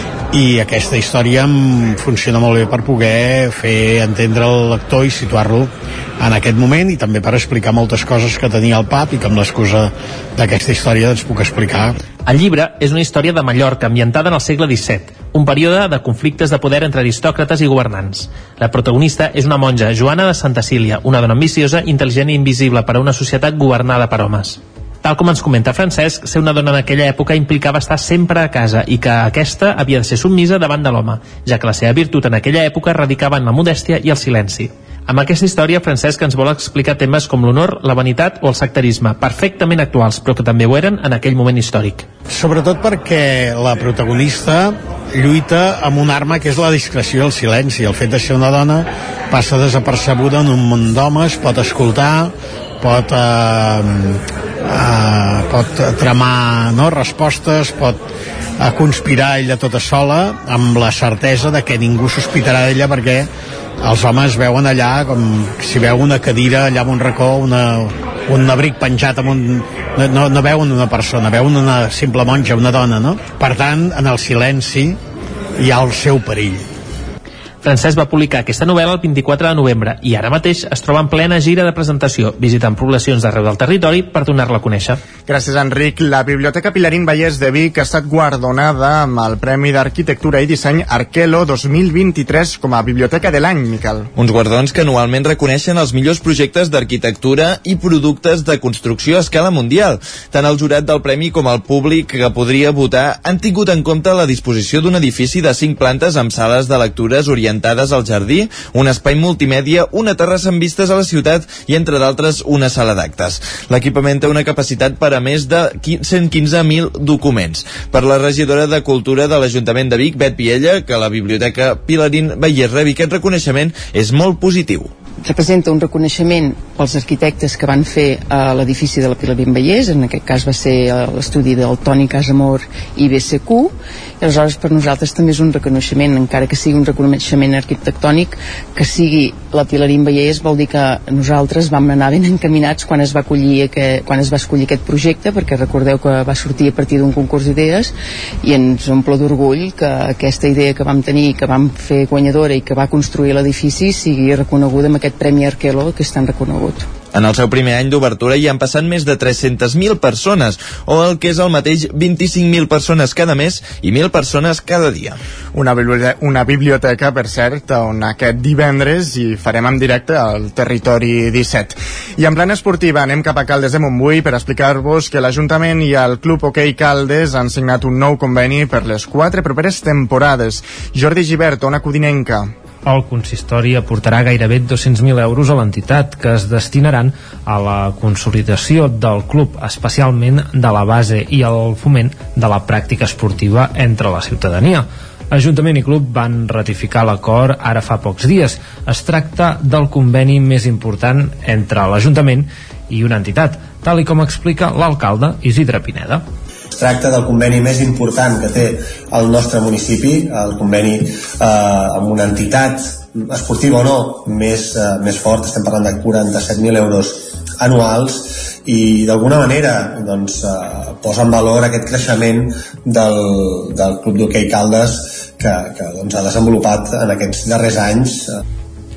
i aquesta història em funciona molt bé per poder fer entendre el lector i situar-lo en aquest moment i també per explicar moltes coses que tenia el pap i que amb l'excusa d'aquesta història ens puc explicar. El llibre és una història de Mallorca ambientada en el segle XVII, un període de conflictes de poder entre aristòcrates i governants. La protagonista és una monja, Joana de Santa Cília, una dona ambiciosa, intel·ligent i invisible per a una societat governada per homes. Tal com ens comenta Francesc, ser una dona en aquella època implicava estar sempre a casa i que aquesta havia de ser submisa davant de l'home, ja que la seva virtut en aquella època radicava en la modèstia i el silenci. Amb aquesta història, Francesc ens vol explicar temes com l'honor, la vanitat o el sectarisme, perfectament actuals, però que també ho eren en aquell moment històric. Sobretot perquè la protagonista lluita amb una arma que és la discreció i el silenci. El fet de ser una dona passa desapercebuda en un món d'homes, pot escoltar, pot, eh, eh, pot tramar no, respostes, pot eh, conspirar ella tota sola amb la certesa de que ningú sospitarà d'ella perquè els homes veuen allà com si veu una cadira allà en un racó, una, un abric penjat amb un... No, no veuen una persona, veuen una simple monja, una dona, no? Per tant, en el silenci hi ha el seu perill. Francesc va publicar aquesta novel·la el 24 de novembre i ara mateix es troba en plena gira de presentació, visitant poblacions d'arreu del territori per donar-la a conèixer. Gràcies, Enric. La Biblioteca Pilarín Vallès de Vic ha estat guardonada amb el Premi d'Arquitectura i Disseny Arquelo 2023 com a Biblioteca de l'any, Miquel. Uns guardons que anualment reconeixen els millors projectes d'arquitectura i productes de construcció a escala mundial. Tant el jurat del premi com el públic que podria votar han tingut en compte la disposició d'un edifici de cinc plantes amb sales de lectures orientades orientades al jardí, un espai multimèdia, una terrassa amb vistes a la ciutat i, entre d'altres, una sala d'actes. L'equipament té una capacitat per a més de 115.000 documents. Per la regidora de Cultura de l'Ajuntament de Vic, Bet Piella, que la Biblioteca Pilarín Vallès rebi aquest reconeixement és molt positiu representa un reconeixement pels arquitectes que van fer a l'edifici de la Pilarín Vallès, en aquest cas va ser eh, l'estudi del Toni Casamor i BCQ, i aleshores per nosaltres també és un reconeixement, encara que sigui un reconeixement arquitectònic, que sigui la Pilarín Vallès vol dir que nosaltres vam anar ben encaminats quan es va, acollir, que, quan es va escollir aquest projecte, perquè recordeu que va sortir a partir d'un concurs d'idees i ens omple d'orgull que aquesta idea que vam tenir, que vam fer guanyadora i que va construir l'edifici sigui reconeguda amb aquest Premi Arquelo que és tan reconegut. En el seu primer any d'obertura hi han passat més de 300.000 persones, o el que és el mateix 25.000 persones cada mes i 1.000 persones cada dia. Una biblioteca, una biblioteca, per cert, on aquest divendres hi farem en directe al Territori 17. I en plana esportiva anem cap a Caldes de Montbui per explicar-vos que l'Ajuntament i el Club Hockey Caldes han signat un nou conveni per les quatre properes temporades. Jordi Givert, una codinenca el consistori aportarà gairebé 200.000 euros a l'entitat que es destinaran a la consolidació del club, especialment de la base i al foment de la pràctica esportiva entre la ciutadania. Ajuntament i club van ratificar l'acord ara fa pocs dies. Es tracta del conveni més important entre l'Ajuntament i una entitat, tal i com explica l'alcalde Isidre Pineda. Tracta del conveni més important que té el nostre municipi, el conveni eh, amb una entitat esportiva o no, més, eh, més fort, estem parlant de 47.000 euros anuals i d'alguna manera doncs, eh, posa en valor aquest creixement del, del Club d'Hockey Caldes que, que doncs, ha desenvolupat en aquests darrers anys. eh,